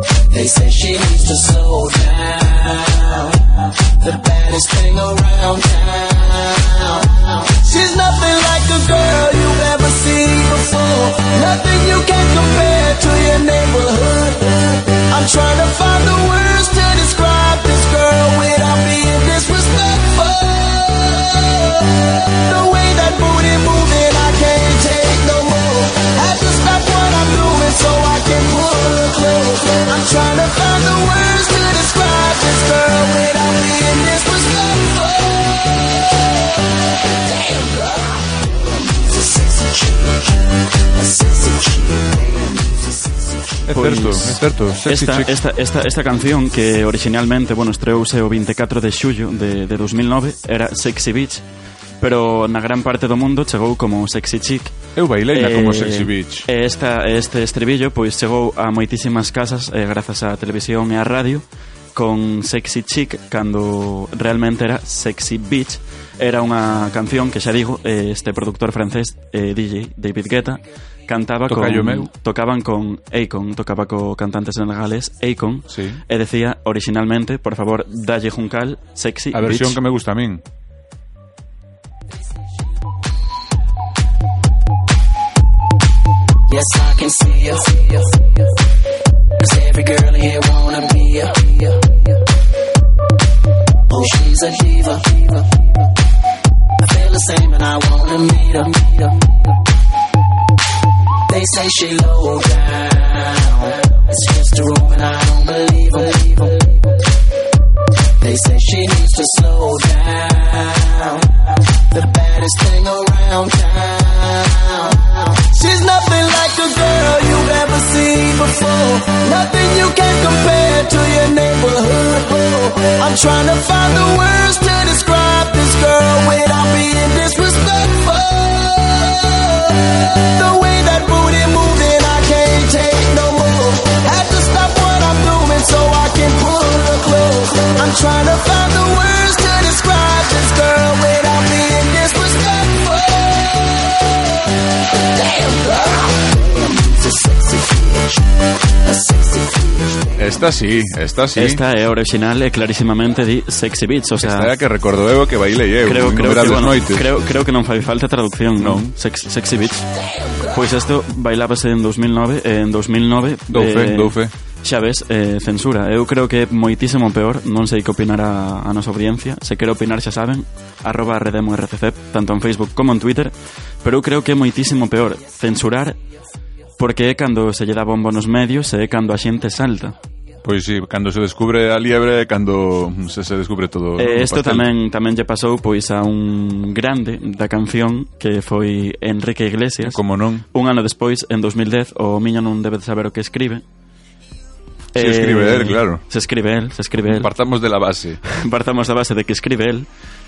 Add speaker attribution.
Speaker 1: They say she needs to slow down. The baddest thing around town. She's nothing like a girl you've ever seen before. Nothing you can compare to your neighborhood. I'm trying to find the words to describe this girl without being disrespectful. The way that booty moving, I can't take no more. Had to stop what I'm doing so I can pull her close. I'm trying to find the words to describe this girl without being disrespectful.
Speaker 2: É
Speaker 3: Pois,
Speaker 2: certo, é certo. Sexy
Speaker 3: esta,
Speaker 2: chick.
Speaker 3: esta, esta, esta canción que originalmente bueno, estreouse o 24 de xullo de, de 2009 Era Sexy Beach Pero na gran parte do mundo chegou como Sexy Chick
Speaker 2: Eu bailei na
Speaker 3: Eh,
Speaker 2: como Sexy Beach.
Speaker 3: E esta, este estribillo pois chegou a moitísimas casas eh, grazas á televisión e á radio con Sexy Chic cando realmente era Sexy Beach era unha canción que xa digo eh, este productor francés eh, DJ David Guetta cantaba
Speaker 2: Tocayo
Speaker 3: con
Speaker 2: meu.
Speaker 3: tocaban con Akon tocaba co cantante senegalés Akon
Speaker 2: Sí.
Speaker 3: e decía originalmente por favor dalle juncal Sexy
Speaker 2: A versión
Speaker 3: Beach
Speaker 2: que me gusta a min.
Speaker 1: Yes, I can see ya. Cause every girl here wanna be a. Oh, she's a diva. I feel the same and I wanna meet her. They say she low down. It's just a rumor and I don't believe her. They say she needs to slow down. The baddest thing around town. She's nothing like a girl you've ever seen before. Nothing you can compare to your neighborhood. hoe. I'm trying to find the words to describe this girl without being disrespectful. The way that booty moving, I can't take no more. Had to stop what I'm doing so I can pull her close. I'm trying to find the words to describe this girl without being disrespectful.
Speaker 2: Esta sí, esta sí.
Speaker 3: Esta é original e clarísimamente di Sexy Beach, o sea,
Speaker 2: Esta é a que recordo eu e que bailei eu.
Speaker 3: creo, creo, que,
Speaker 2: innumerables
Speaker 3: bueno,
Speaker 2: noites.
Speaker 3: creo, creo que non fai falta traducción
Speaker 2: Non.
Speaker 3: non? Sex, Sexy Beach Pois isto bailábase en 2009 e En 2009
Speaker 2: Dou fe, dou fe.
Speaker 3: eh, Xa ves, eh, censura Eu creo que é moitísimo peor Non sei que opinará a nosa audiencia Se quere opinar xa saben Arroba redemo RCC Tanto en Facebook como en Twitter Pero eu creo que é moitísimo peor Censurar Porque é cando se lle dá bombo nos medios E é cando a xente salta
Speaker 2: Pois sí, cando se descubre a liebre, cando se, se descubre todo. o
Speaker 3: Eh, isto
Speaker 2: pastel.
Speaker 3: tamén tamén lle pasou pois a un grande da canción que foi Enrique Iglesias.
Speaker 2: Como non.
Speaker 3: Un ano despois, en 2010, o Miño non debe de saber o que escribe.
Speaker 2: Se
Speaker 3: Eh,
Speaker 2: escribe él, claro.
Speaker 3: Se escribe él, se escribe él.
Speaker 2: Partamos de la base.
Speaker 3: Partamos da base de que escribe él.